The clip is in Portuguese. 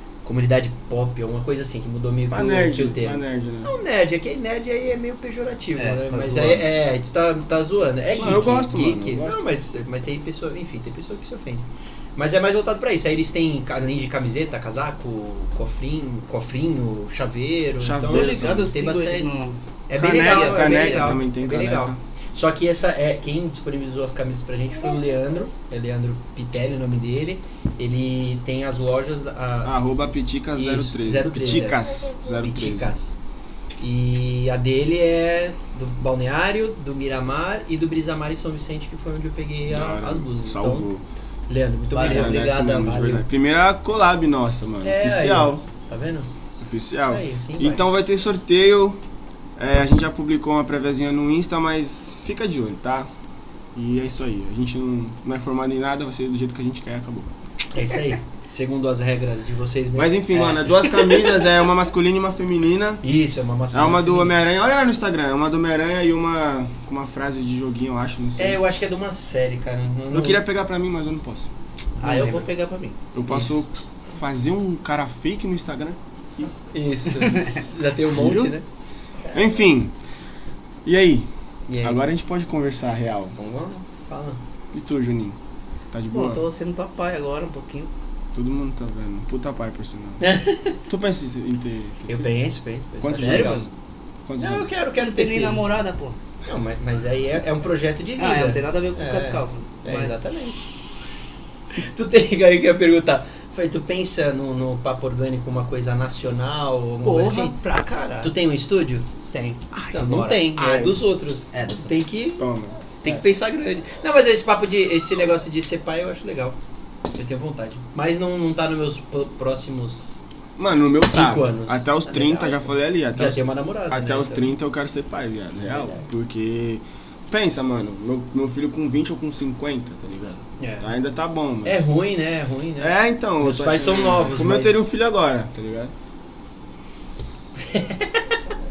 comunidade pop, alguma coisa assim, que mudou meio que Pra o, que nerd, o pra termo. nerd, né? Não, nerd, é que nerd aí é meio pejorativo, É, né? tá mas zoando. aí é, tu tá, tá zoando. É Não, geek, eu gosto, mano, geek. eu gosto. Não, mas, mas tem pessoa, enfim, tem pessoa que se ofende. Mas é mais voltado pra isso. Aí eles têm, além de camiseta, casaco, cofrinho, cofrinho, chaveiro. Chaveiro Tô Então, ligado, eu tem sigo bastante. eles no... É Caneca, bem legal, é bem caneca legal. também tem é bem caneca. legal. Só que essa é quem disponibilizou as camisas pra gente foi o Leandro, é Leandro Pitelli o nome dele. Ele tem as lojas a, Arroba Piticas Isso, 013. 013, Piticas 013. Piticas. E a dele é do Balneário, do Miramar e do Brisamar e São Vicente, que foi onde eu peguei a- Cara, as blusas. Então, Salvou. Leandro, muito Valeu, né? obrigado. Cara, obrigado, essa é uma valeu. verdade. Primeira collab nossa, mano. É, oficial. Tá vendo? Oficial. Isso aí, assim vai. É, então vai ter sorteio. É, a gente já publicou uma préviazinha no Insta, mas fica de olho, tá? E é isso aí. A gente não, não é formado em nada, vai ser do jeito que a gente quer, acabou. É isso aí. Segundo as regras de vocês mesmo. Mas enfim, É. mano, é duas camisas, é uma masculina e uma feminina. Isso, é uma massa. É uma do Homem-Aranha, olha lá no Instagram, é uma do Homem-Aranha e uma com uma frase de joguinho, eu acho, não sei. É, eu acho que é de uma série, cara. Não- Eu queria pegar pra mim, mas eu não posso. Ah, eu vou pegar pra mim. Eu posso fazer um cara fake no Instagram. Isso. Já tem um monte, Viu? né? Enfim. E aí? E aí? Então, Agora a gente pode conversar real. Vamos lá, fala. E tu, Juninho? Tá de boa? Bom, tô sendo papai agora um pouquinho. Todo mundo tá vendo. Puta pai, por sinal. tu pensa em ter. ter Eu filho? penso, penso, penso. Quantos Sério, anos? mano? Quantos É Não, eu anos? quero, quero Não ter tem nem filho. namorada, pô. Não, mas, mas aí é, é um projeto de vida. Ah, é, não tem nada a ver com É, as calças. É, mas Exatamente. tu tem aí que ia perguntar. Falei, tu pensa no, no papo orgânico uma coisa nacional? alguma Porra, coisa assim? pra caralho. Tu tem um estúdio? tem. não, não tem, é Ai. dos outros. É, dos tu tem que Toma. Tem que pensar grande. Não, mas esse papo de. esse negócio de ser pai eu acho legal. Eu tenho vontade. Mas não, não tá nos meus pô- próximos. Mano, no meu Cinco tá. anos. Até os Tá 30, legal. já falei ali. Até Já os tem uma namorada. Até né? os Então, 30 eu quero ser pai, viado. Real. Verdade. Porque. Pensa, mano, meu, meu filho com 20 ou com 50, tá ligado? É. Ainda tá bom, mano. É ruim, né? É ruim, né? É, então. Meus eu tô pais são novos, Como mas- eu teria um filho agora, tá ligado?